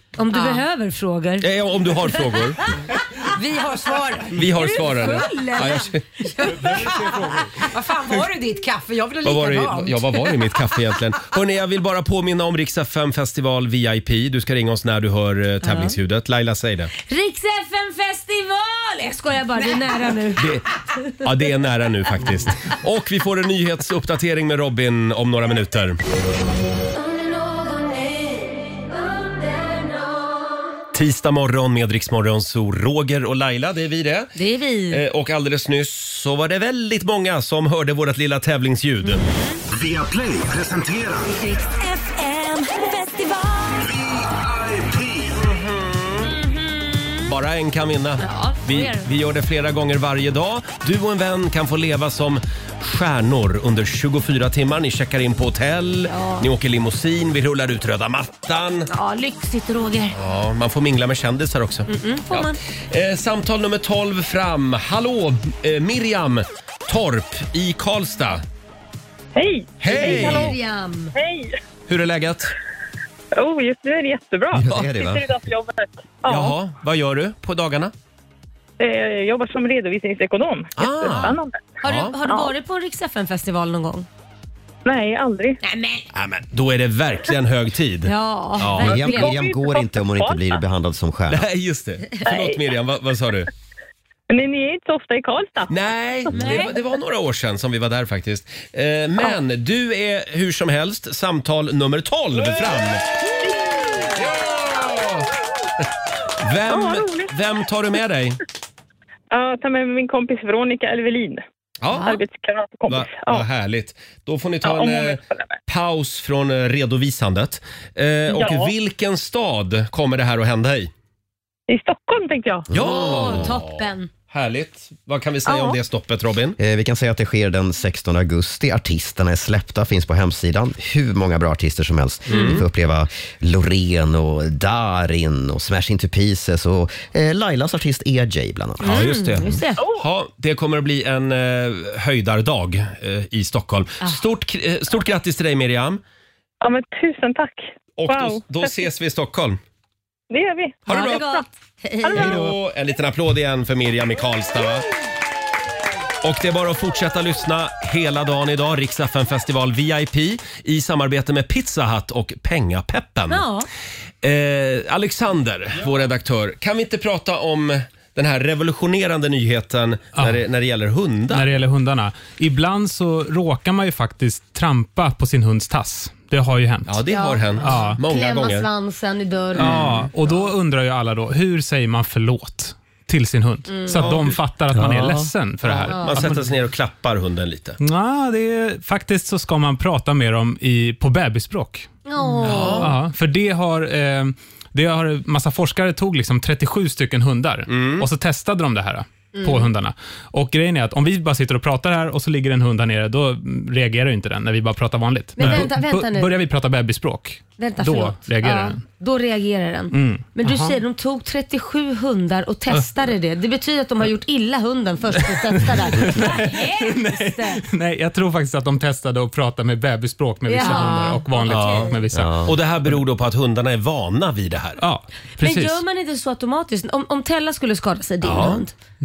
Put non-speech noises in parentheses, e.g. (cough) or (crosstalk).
Om du behöver frågor. Eh, om du (laughs) har frågor. Vi (laughs) har svaren. Vi har svaren. full, Ja, jag, Vad fan var det i ditt kaffe? Jag vill ha vad, var det, likadant. ja, vad var det i mitt (laughs) kaffe egentligen? Hörni, jag vill bara påminna om Riksa 5 festival VIP. Du ska ringa oss när du hör eh, tävlingsljudet. Laila, säg det. Riks FN-festival! Jag skojar bara, det är nära nu. Det, ja, det är nära (laughs) nu faktiskt. Och vi får en nyhetsuppdatering med Robin om några minuter. Tisdag morgon med Rix Morgon, så Roger och Laila, det är vi det. Det är vi. Eh, Och alldeles nyss så var det väldigt många som hörde vårt lilla tävlingsljud. Via Play presenterar FM festival. VIP. Bara en kan vinna. Ja, så vi, är det. vi gör det flera gånger varje dag. Du och en vän kan få leva som stjärnor under 24 timmar. Ni checkar in på hotell, Ja. ni åker limousin, vi rullar ut röda mattan. Ja, lyxigt Roger. Ja, man får mingla med kändisar också. Mm, får man. Eh, samtal nummer 12 fram. Hallå, eh, Miriam Torp i Karlstad. Hej! Hej! Miriam. Hej! Hur är läget? Oh, just nu är det jättebra. Ja, det är det, va? Sitter idag på jobbet. Ja, Jaha, vad gör du på dagarna? eh, jag jobbar som redovisningsekonom. Ah. Jättespännande. Har, Ja. du, har du varit på en Rix festival någon gång? Nej, aldrig. Nej men. Ja, men då är det verkligen hög tid. Ja, Ja. Miriam, verkligen. Miriam går inte om hon inte blir behandlad som stjärna. Nej, just det. Förlåt Miriam, vad, vad sa du? Men ni är inte så ofta i Karlstad. Nej, Det, var- det var några år sedan som vi var där faktiskt. Eh, men du är hur som helst samtal nummer 12 fram. Ja! Vem, vem tar du med dig? Jag tar med min kompis Veronica Elvelin, Ja, arbetskamratkompis. vad ja. vad härligt. Då får ni Ja, ta om en hon eh, vill följa med. paus från eh, redovisandet. Eh, och Ja. vilken stad kommer det här att hända i? I Stockholm tänkte jag. Åh, toppen. Härligt. Vad kan vi säga om det stoppet Robin? Eh, Vi kan säga att det sker den 16 augusti. Artisterna är släppta, finns på hemsidan. Hur många bra artister som helst. Mm. Vi får uppleva Loreen och Darin och Smash Into Pieces och eh, Lailas artist EJ bland annat. Ja, Mm, just det. Mm, Just det. Oh. Ja, det kommer att bli en eh, höjdardag eh, i Stockholm. Ah. Stort, k- eh, stort grattis till dig Miriam. Ja, men tusen tack. Och wow. då, då ses vi i Stockholm. Det gör vi. Ha det bra. gott. Hej. Hej då. En liten applåd igen för Miriam i Karlstad. Va? Och det är bara att fortsätta lyssna hela dagen idag. Rix FM festival VIP i samarbete med Pizza Hut och Pengapeppen. Ja. Eh, Alexander, vår redaktör, kan vi inte prata om den här revolutionerande nyheten när, det, när det gäller hundar? när det gäller hundarna. Ibland så råkar man ju faktiskt trampa på sin hunds tass. Det har ju hänt. Ja, det har hänt Ja. många Klämma gånger. Mm. svansen i dörren. Ja, och då undrar ju alla då, hur säger man förlåt till sin hund? Mm. Så att de fattar att man är ledsen för det här. Man sätter sig ner och klappar hunden lite. Ja, det är, faktiskt så ska man prata med dem i, på bebisspråk. Åh. Ja, för det har... Eh, det har massa forskare tog liksom 37 stycken hundar Mm. och så testade de det här eh, på hundarna. Och grejen är att om vi bara sitter och pratar här och så ligger en hund här nere, då mm, reagerar ju inte den när vi bara pratar vanligt. Men bu- vänta, vänta bu- nu. Börjar vi prata bebisspråk, Vänta, då förlåt. reagerar Ja, den. Mm. Då reagerar den. Men du säger de tog 37 hundar och Äh. testade det. Det betyder att de har gjort illa hunden först och (laughs) testade. Vad hemskt! (laughs) Nej, jag tror faktiskt att de testade att prata med bebisspråk med vissa Ja, hundar och vanligt okej. språk med vissa. Ja, Och det här beror då på att hundarna är vana vid det här. precis. Men gör man inte så automatiskt? Om, om Tella skulle skada sig, din hund.